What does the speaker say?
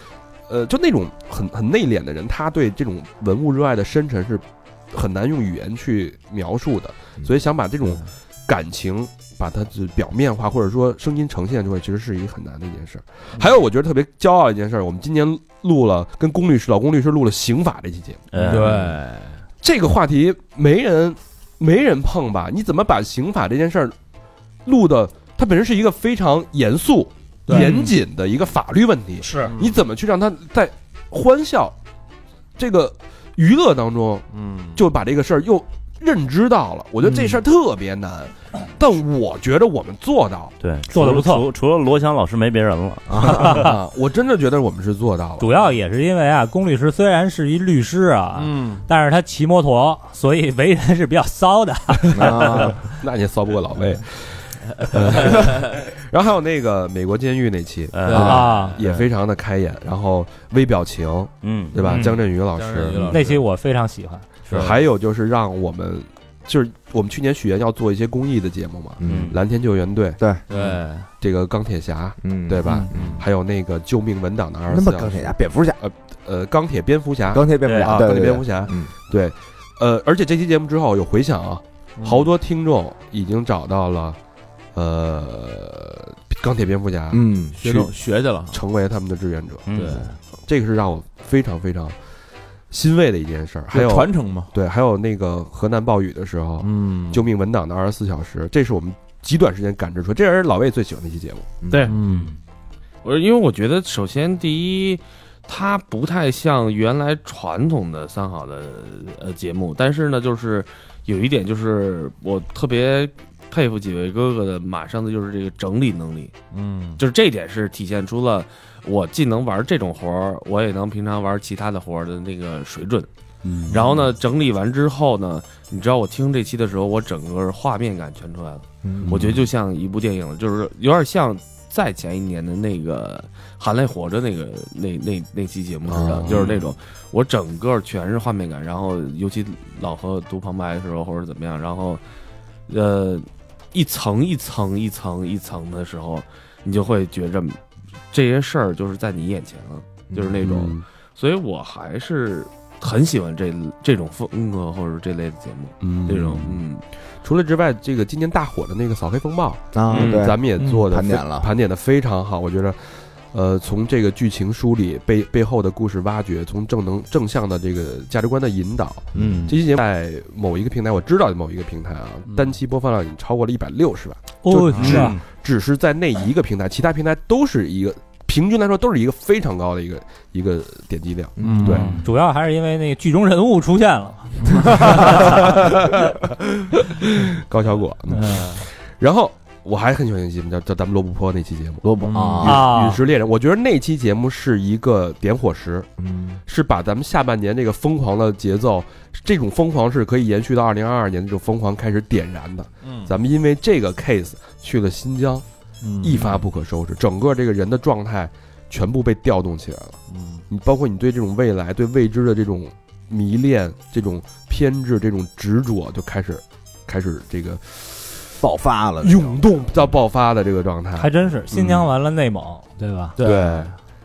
呃，就那种很很内敛的人，他对这种文物热爱的深沉是很难用语言去描述的，所以想把这种感情把它就表面化，或者说声音呈现出来，其实是一个很难的一件事儿。还有，我觉得特别骄傲一件事儿，我们今年录了跟龚律师、老龚律师录了刑法这期节目，嗯，对，这个话题没人没人碰吧？你怎么把刑法这件事儿录的？它本身是一个非常严肃、对严谨的一个法律问题，是你怎么去让它在欢笑这个娱乐当中嗯，就把这个事儿又认知到了？我觉得这事儿特别难，但我觉得我们做到 对，做得不错除除了罗翔老师没别人了，了啊！我真的觉得我们是做到了。主要也是因为啊，龚律师虽然是一律师啊，嗯，但是他骑摩托，所以为人是比较骚的。啊，那你也骚不过老魏。呃 然后还有那个美国监狱那期嗯 啊也非常的开眼，然后微表情，嗯，对吧？嗯江振宇老江振宇师老，那期我非常喜欢，还有就是让我们，就是我们去年许愿要做一些公益的节目嘛，嗯蓝天救援队，对，嗯这个钢铁侠，嗯，对吧？嗯？还有那个救命文档的二那十四么小钢时铁侠、蝙蝠侠、呃，钢铁蝙蝠侠钢铁蝙蝠侠，啊，对对钢铁对蝙蝠侠，嗯对，呃，而且这期节目之后有回响啊，好多听众已经找到了，呃，钢铁蝙蝠侠，嗯，学去着学去了，成为他们的志愿者，嗯对，这个是让我非常非常欣慰的一件事儿。还有传承嘛，对，还有那个河南暴雨的时候，嗯救命文档的二十四小时，这是我们极短时间感知出来，这也是老魏最喜欢的一期节目。嗯我因为我觉得，首先第一，它不太像原来传统的三好的呃节目，但是呢，就是有一点就是我特别佩服几位哥哥的，马上的就是这个整理能力，嗯，就是这点是体现出了我既能玩这种活儿，我也能平常玩其他的活儿的那个水准。嗯然后呢，整理完之后呢，你知道我听这期的时候，我整个画面感全出来了。我觉得就像一部电影，就是有点像再前一年的那个《含泪活着》那个那那那期节目似的，哦就是那种我整个全是画面感，然后尤其老何读旁白的时候或者怎么样，然后呃一层一层一层一层的时候，你就会觉着这些事儿就是在你眼前了，就是那种，嗯所以我还是很喜欢这这种风格或者这类的节目，嗯这种嗯除了之外，这个今年大火的那个扫黑风暴，啊，嗯对，咱们也做嗯的盘点了盘点的非常好，我觉得。呃，从这个剧情梳理背背后的故事挖掘，从正能正向的这个价值观的引导，嗯这期节目在某一个平台，我知道某一个平台啊，单期播放量已经超过了一百六十万，就哦，是啊，只是在那一个平台，其他平台都是一个平均来说都是一个非常高的一个一个点击量。嗯对主要还是因为那个剧中人物出现了。高小果，嗯嗯然后我还很喜欢一期节目叫叫咱们罗布泊那期节目萝卜《啊，啊陨石猎人》，我觉得那期节目是一个点火石，嗯是把咱们下半年这个疯狂的节奏，这种疯狂是可以延续到二零二二年这种疯狂开始点燃的。嗯咱们因为这个 case 去了新疆，一发不可收拾，整个这个人的状态全部被调动起来了。嗯你包括你对这种未来、对未知的这种迷恋、这种偏执、这种执着，就开始开始这个爆发了，涌动到爆发的这个状还态。真是新疆完了内蒙，啊嗯对吧？对，